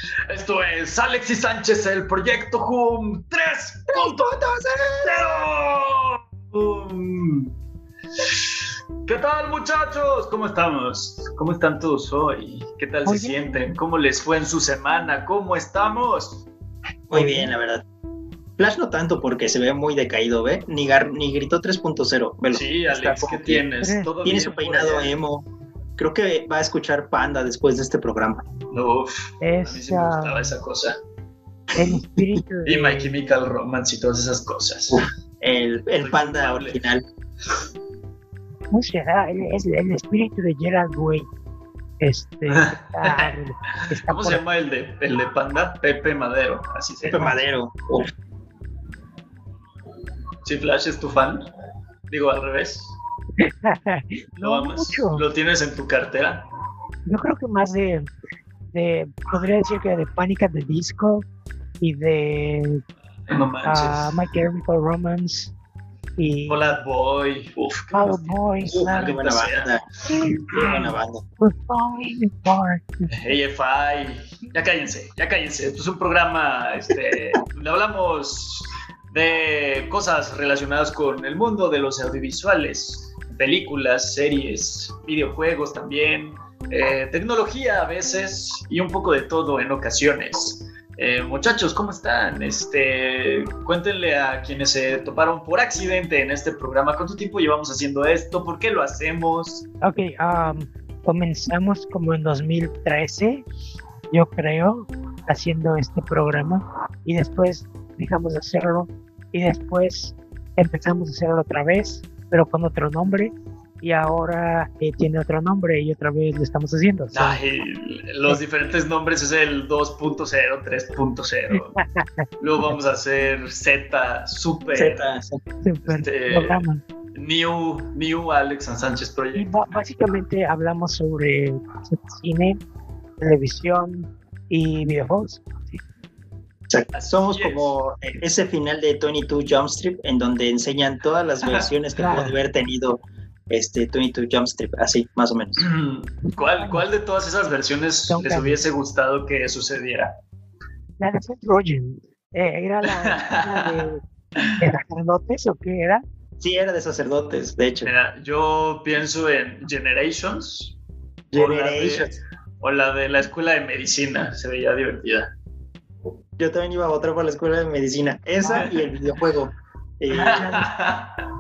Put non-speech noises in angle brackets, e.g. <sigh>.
Esto es Alexis Sánchez, el proyecto HUM 3.0. ¿Qué tal muchachos? ¿Cómo estamos? ¿Cómo están todos hoy? ¿Qué tal Muy se bien. sienten? ¿Cómo les fue en su semana? ¿Cómo estamos? Muy bien, la verdad. Flash no tanto porque se ve muy decaído, ¿ve? Ni, gar- ni gritó 3.0. velo. Sí, Alex, ¿qué tienes? ¿Todo Tiene bien su peinado emo. Creo que va a escuchar Panda después de este programa. Uf, a mí sí me gustaba esa cosa. el espíritu Y My de, Chemical Romance y todas esas cosas. Uf. El, el Panda culpable. original. ¿cómo será? El- Es el espíritu de Gerald Way. Este, <laughs> está, está ¿Cómo se llama el de, el de Panda? Pepe Madero, así se Pepe llama. Madero. Uf. ¿Sí, Flash es tu fan? Digo, al revés. <laughs> ¿Lo no amas? mucho. ¿Lo tienes en tu cartera? Yo creo que más de, de, podría decir que de Panic at the Disco y de No manches. ah, My Chemical Romance y Out Boy. Uf, qué Out Boy. Uf, claro. qué buena banda. Qué buena banda. AFI. Ya cállense, ya cállense. Esto es un programa, este, donde hablamos de cosas relacionadas con el mundo de los audiovisuales, películas, series, videojuegos también, eh, tecnología a veces y un poco de todo en ocasiones. Eh, muchachos, ¿cómo están? Este, cuéntenle a quienes se toparon por accidente en este programa cuánto tiempo llevamos haciendo esto, por qué lo hacemos. Ok, um, comenzamos como en 2013, yo creo, haciendo este programa y después dejamos de hacerlo y después empezamos a hacerlo otra vez, pero con otro nombre y ahora eh, tiene otro nombre y otra vez lo estamos haciendo. So, Ay, los diferentes nombres es el 2.0, 3.0. <laughs> Luego vamos a hacer Z, Super, Z. super este. New, New Alex and Sánchez Project. básicamente hablamos sobre cine, televisión y videojuegos. Exacto. Somos como ese final de 22 Jump Street en donde enseñan todas las versiones que Claro. puede haber tenido este 22 Jump Street, así, más o menos. <clears throat> ¿Cuál, ¿Cuál de todas esas versiones les hubiese gustado que sucediera? La de Seth Rogen, eh, ¿era la, la de, <laughs> de sacerdotes o qué era? Sí, era de sacerdotes, de hecho. Mira, yo pienso en Generations o la, de, Generations. o la de la escuela de medicina, se veía divertida. Yo también iba a votar por la escuela de medicina. Esa y el videojuego. <laughs> Eh,